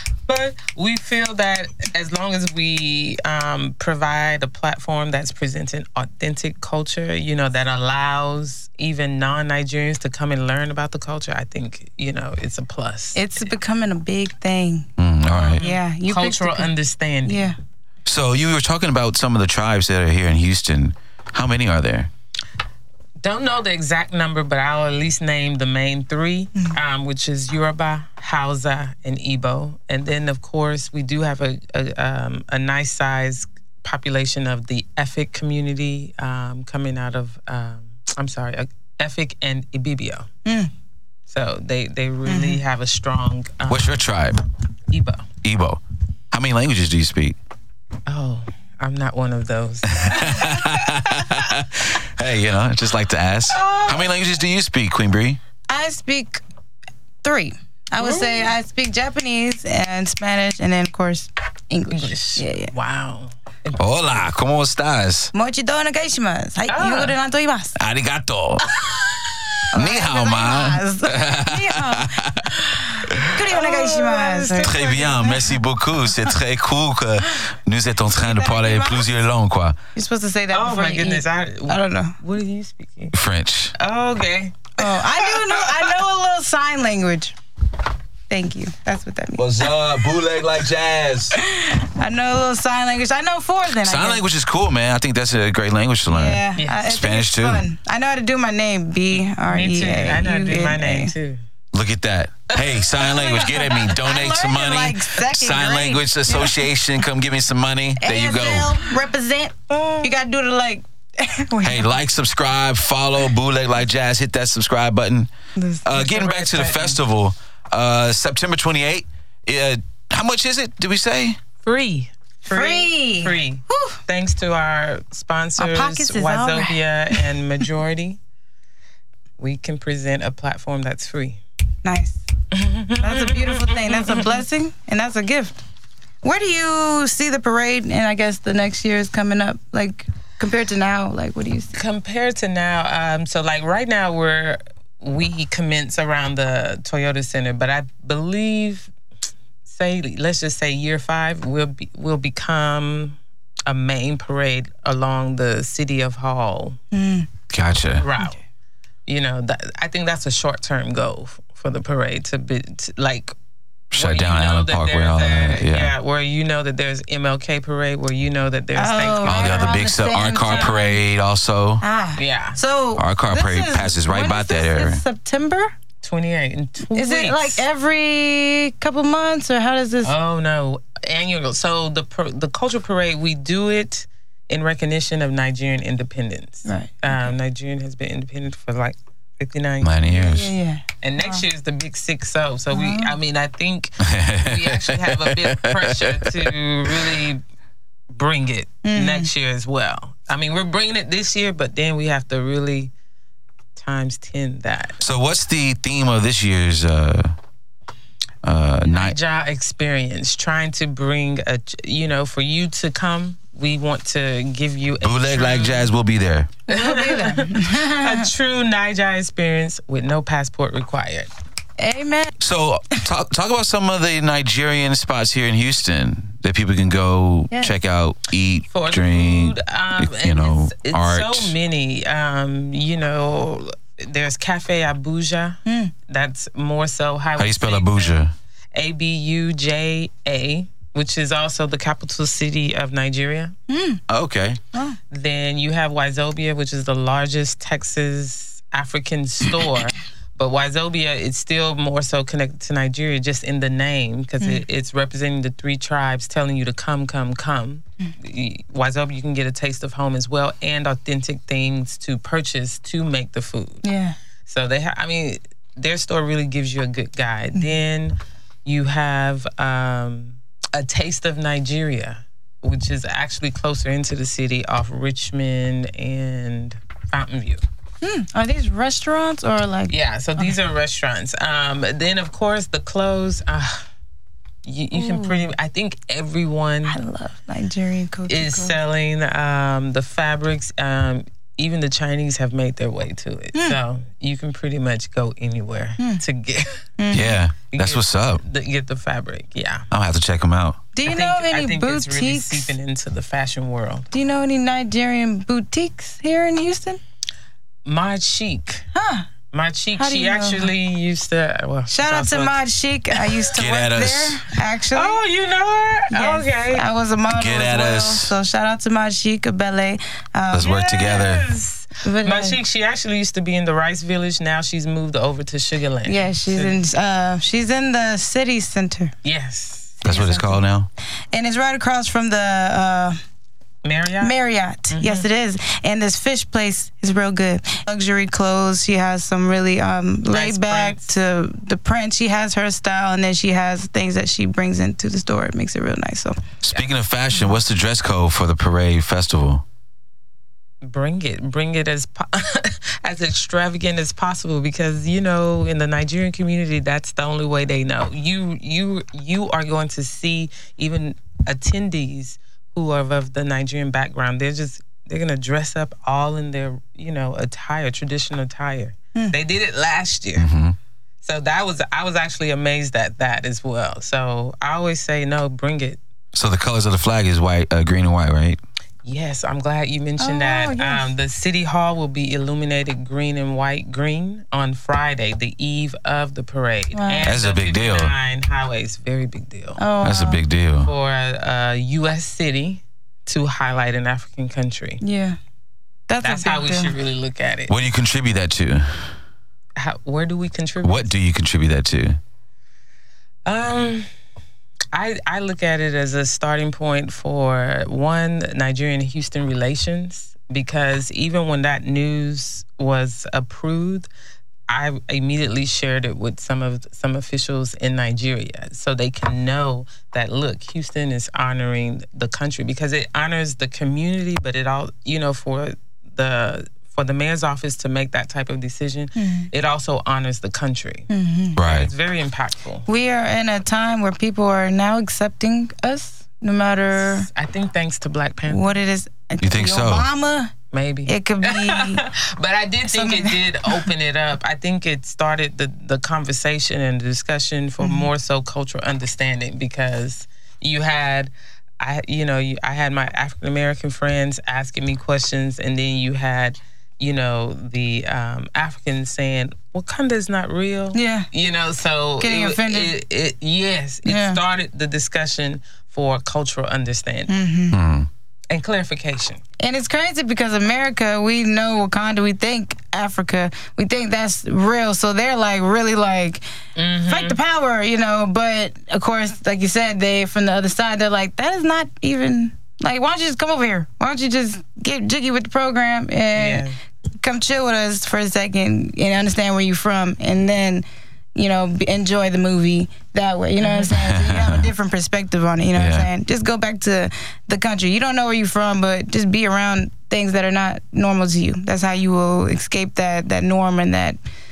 But we feel that as long as we um, provide a platform that's presenting authentic culture, you know, that allows even non Nigerians to come and learn about the culture, I think, you know, it's a plus. It's becoming a big thing. Mm, all right. Yeah, you picked Cultural a good- understanding. Yeah. So you were talking about some of the tribes that are here in Houston. How many are there? Don't know the exact number, but I'll at least name the main 3 um, which is Yoruba, Hausa, and Igbo. And then, of course, we do have a, a, um, a nice size population of the Efik community um, coming out of, um, I'm sorry, uh, Efik and Ibibio. So they, they really have a strong um, What's your tribe? Igbo. Igbo. How many languages do you speak? Oh, I'm not one of those. Hey, you know, I just like to ask. How many languages do you speak, Queen Bree? I speak three. I would say I speak Japanese and Spanish, and then of course English. Yeah, yeah. Wow. Hola, ¿cómo estás? Mochido nagashimasu. Hai, Ah. yugo de nantoimasu. Arigato. Ni hao ma. Kuryo nagashimasu. Très bien, merci beaucoup. C'est très cool que nous êtes en train de parler plusieurs langues, quoi. You're supposed to say that Oh, before my you goodness. eat. I, I don't know. What are you speaking? French. Oh, okay. Oh, I do know. I know a little sign language. Thank you. That's what that means. What's up? Bootleg like jazz. I know a little sign language. I know four then. I Sign guess. language is cool, man. I think that's a great language to learn. Yeah. Yeah. I- I think Spanish it's too. fun. I know how to do my name. B R Me E too. A. E I know how to do my U N A. name too. Look at that. Hey, sign language, get at me. I Donate learned some it money. like second sign grade. language association, come give me some money. There you go. ASL, represent. You gotta do the like. Hey, like, subscribe, follow Bootleg Like Jazz. Hit that subscribe button. This- Uh, getting the back red to the button. festival, uh, September 28th. Uh, how much is it? Did we say? Free. Free. Free. Whew. Thanks to our sponsors, pockets is all right. Wazobia and Majority, we can present a platform that's free. Nice. That's a beautiful thing. That's a blessing and that's a gift. Where do you see the parade? And I guess the next year is coming up. Like compared to now, like what do you see? Compared to now, um, so like right now we're we commence around the Toyota Center, but I believe say let's just say year five will be will become a main parade along the City of Hall Gotcha. route. You know, that, I think that's a short term goal f- for the parade to be to, like where Shut you down know Allen that Parkway, there's all a- that. Yeah. where you know that there's MLK parade, where you know that there's Oh, Thanksgiving. All the Right other around big the stuff. Our same car time. parade also. Ah. Yeah, So Our car this parade is- passes right when by is that this? It's area. September? 28 and two Is it like weeks. every couple months or how does this? Oh no, annual. So the par- the cultural parade we do it in recognition of Nigerian independence. Right. Um, Nigerian has been independent for like 59 years. Nine years. Yeah, yeah. And next year is the big six zero. So we, I mean, I think we actually have a bit of pressure to really bring it next year as well. I mean, we're bringing it this year, but then we have to really times ten that So, what's the theme of this year's uh, uh, night? job experience. Trying to bring a, ch- you know, for you to come, we want to give you a Bootleg true, Like Jazz will be there. a true Niger experience with no passport required. Amen. So, talk, talk about some of the Nigerian spots here in Houston that people can go Yes. check out, eat, for drink, food. Um, you and know, it's, it's art. so many. Um, you know, there's Cafe Abuja. That's more so highway. How do you spell six, Abuja? A B U J A. which is also the capital city of Nigeria. Oh, Okay. Then you have Wazobia, which is the largest Texas African store. but Wazobia is still more so connected to Nigeria just in the name because it, it's representing the three tribes telling you to come, come, come. Y- Wazobia, you can get a taste of home as well and authentic things to purchase to make the food. Yeah. So they, ha- I mean, their store really gives you a good guide. Then you have um, a taste of Nigeria, which is actually closer into the city off Richmond and Fountain View. Are these restaurants or like? Yeah, so these are restaurants. Um, then of course the clothes. Uh, you, you can pretty. I think everyone I love Nigerian culture. is selling um, the fabrics. Um, even the Chinese have made their way to it. So you can pretty much go anywhere to get Yeah. That's Yeah. what's up. the, get the fabric. Yeah. I'm gonna have to check them out. Do you know I any think it's really boutiques? seeping into the fashion world. Do you know any Nigerian boutiques here in Houston? Mod Chic. Huh. Mod Chic, How do she you know? actually used to. Well, Shout out she's to also- Mod Chic. I used to Get work at us. there. Actually. Oh, you know her? Yes, Okay. I was a model Get as at well. us. So shout out to Mod Chic of Ballet. Um, Let's work together. Oh, Yes. but, Mod uh, Chic, she actually used to be in the Rice Village. Now she's moved over to Sugarland. Yeah, she's in uh, she's in the city center, Yes. That's what it's called now. and it's right across from the uh, Marriott? Marriott. Mm-hmm. Yes, it is. And this fish place is real good. Luxury clothes. She has some really um, laid back prints. to the print. She has her style, and then she has things that she brings into the store. It makes it real nice. So Speaking of fashion, what's the dress code for the parade festival? bring it bring it as po- as extravagant as possible because you know in the Nigerian community that's the only way they know you you you are going to see even attendees who are of the Nigerian background they're just they're going to dress up all in their you know attire traditional attire they did it last year so that was I was actually amazed at that as well so I always say no bring it So the colors of the flag is white, uh, green and white, right? Yes, I'm glad you mentioned Oh, that. yes. Um, the city hall will be illuminated green and white green on Friday, the eve of the parade. Wow. And That's a the big deal. 59 highways, very big deal oh, That's a wow. big deal. for a, a U.S. city to highlight an African country. yeah. That's, That's a big how we deal. should really look at it. What do you contribute that to? How, where do we contribute? What do you contribute that to? Um, I I look at it as a starting point for one Nigerian Houston relations because even when that news was approved, I immediately shared it with some of some officials in Nigeria so they can know that look, Houston is honoring the country because it honors the community, but it all you know for the for the mayor's office to make that type of decision, it also honors the country. Right. It's very impactful. We are in a time where people are now accepting us, no matter I think thanks to Black Panther, what it is. It could think be so? Obama. maybe. It could be but I did think it did open it up. I think it started the, the conversation and the discussion Mm-hmm. for more so cultural understanding because you had. I you know you, I had my African American friends asking me questions, and then you had you know the um, Africans saying Wakanda is not real. Yeah. you know so Getting it- offended. It, it- yes, it Yeah. started the discussion for cultural understanding Mm-hmm. and clarification. And it's crazy because America, we know Wakanda, we think Africa, we think that's real. So they're like really like fight the power, you know. But of course, like you said, they from the other side, they're like that is not even like why don't you just come over here? Why don't you just get jiggy with the program and Yeah. come chill with us for a second and understand where you're from, and then. You know, b- enjoy the movie that way. You know what I'm saying? So you have a different perspective on it. You know what I'm Yeah. saying? and just go back to the country. You don't know where you're from, but just be around things that are not normal to you. That's how you will escape that that norm and that